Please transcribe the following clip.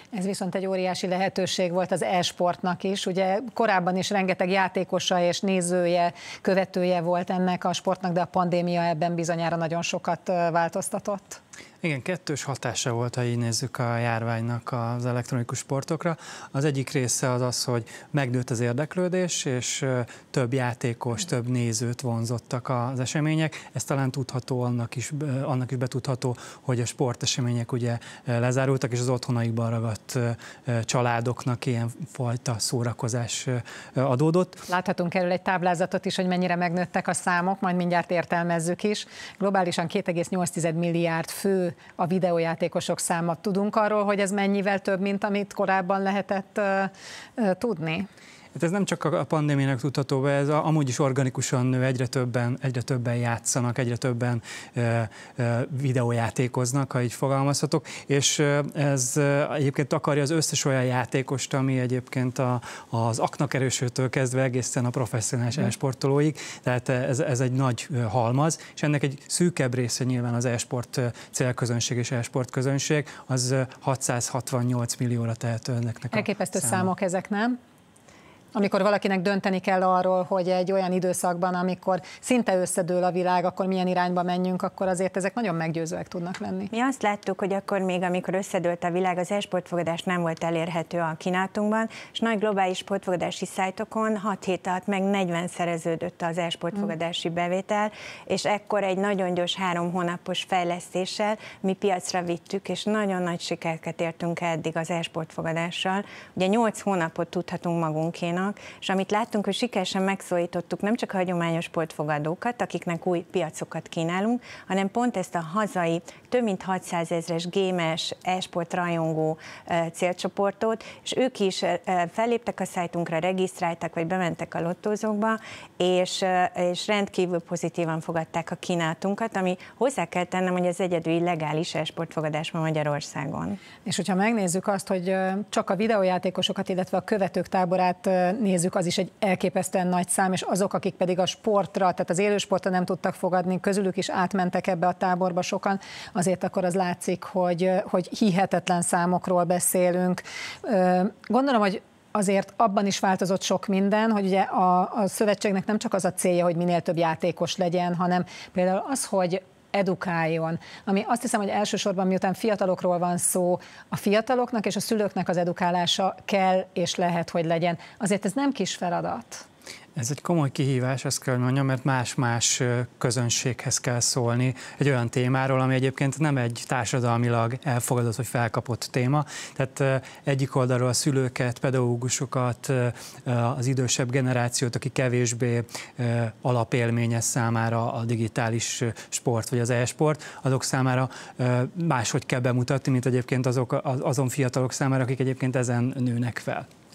Ez viszont egy óriási lehetőség volt az e-sportnak is. Ugye korábban is rengeteg játékosa és nézője, követője volt ennek a sportnak, de a pandémia ebben bizonyára nagyon sokat változtatott. Igen, kettős hatása volt, ha így nézzük a járványnak az elektronikus sportokra. Az egyik része az az, hogy megnőtt az érdeklődés, és több játékos, több nézőt vonzottak az események. Ez talán tudható, annak is, annak is betudható, hogy a sportesemények ugye lezárultak, és az otthonaikban ragadt családoknak ilyen fajta szórakozás adódott. Láthatunk erről egy táblázatot is, hogy mennyire megnőttek a számok, majd mindjárt értelmezzük is. Globálisan 2,8 milliárd fő a videójátékosok száma. Tudunk arról, hogy ez mennyivel több, mint amit korábban lehetett tudni? Hát ez nem csak a pandémiának tudható be, ez a, amúgy is organikusan nő, egyre többen, egyre többen játszanak, egyre többen e, e, videójátékoznak, ha így fogalmazhatok, és ez egyébként akarja az összes olyan játékost, ami egyébként a, az aknak erősötől kezdve egészen a professzionális mm. esportolóig, tehát ez, ez egy nagy halmaz, és ennek egy szűkebb része nyilván az esport célközönség és esport közönség, az 668 millióra tehető ennek. Elképesztő számok ezek, nem? Amikor valakinek dönteni kell arról, hogy egy olyan időszakban, amikor szinte összedől a világ, akkor milyen irányba menjünk, akkor azért ezek nagyon meggyőzőek tudnak lenni. Mi azt láttuk, hogy akkor még, amikor összedőlt a világ, az esportfogadás nem volt elérhető a kínálatunkban, és nagy globális sportfogadási szájtokon 6 hét alatt meg 40 szereződött az esportfogadási bevétel, és ekkor egy nagyon gyors három hónapos fejlesztéssel mi piacra vittük, és nagyon nagy sikereket értünk eddig az esportfogadással. Ugye 8 hónapot tudhatunk magunkénak, vannak, és amit láttunk, hogy sikeresen megszólítottuk nem csak a hagyományos sportfogadókat, akiknek új piacokat kínálunk, hanem pont ezt a hazai több mint 600 ezres gémes, e-sport rajongó célcsoportot, és ők is felléptek a szájtunkra, regisztráltak, vagy bementek a lottózókba, és, és rendkívül pozitívan fogadták a kínálatunkat, ami hozzá kell tennem, hogy ez egyedül legális e-sportfogadás ma Magyarországon. És hogyha megnézzük azt, hogy csak a videójátékosokat, illetve a követők táborát nézzük, az is egy elképesztően nagy szám, és azok, akik pedig a sportra, tehát az élősportra nem tudtak fogadni, közülük is átmentek ebbe a táborba sokan, azért akkor az látszik, hogy, hogy hihetetlen számokról beszélünk. Gondolom, hogy azért abban is változott sok minden, hogy ugye a, a szövetségnek nem csak az a célja, hogy minél több játékos legyen, hanem például az, hogy edukáljon. Ami azt hiszem, hogy elsősorban miután fiatalokról van szó, a fiataloknak és a szülőknek az edukálása kell és lehet, hogy legyen. Azért ez nem kis feladat. Ez egy komoly kihívás, ezt kell mondjam, mert más-más közönséghez kell szólni egy olyan témáról, ami egyébként nem egy társadalmilag elfogadott vagy felkapott téma. Tehát egyik oldalról a szülőket, pedagógusokat, az idősebb generációt, aki kevésbé alapélményes számára a digitális sport vagy az e-sport, azok számára máshogy kell bemutatni, mint egyébként azok, azon fiatalok számára, akik egyébként ezen nőnek fel.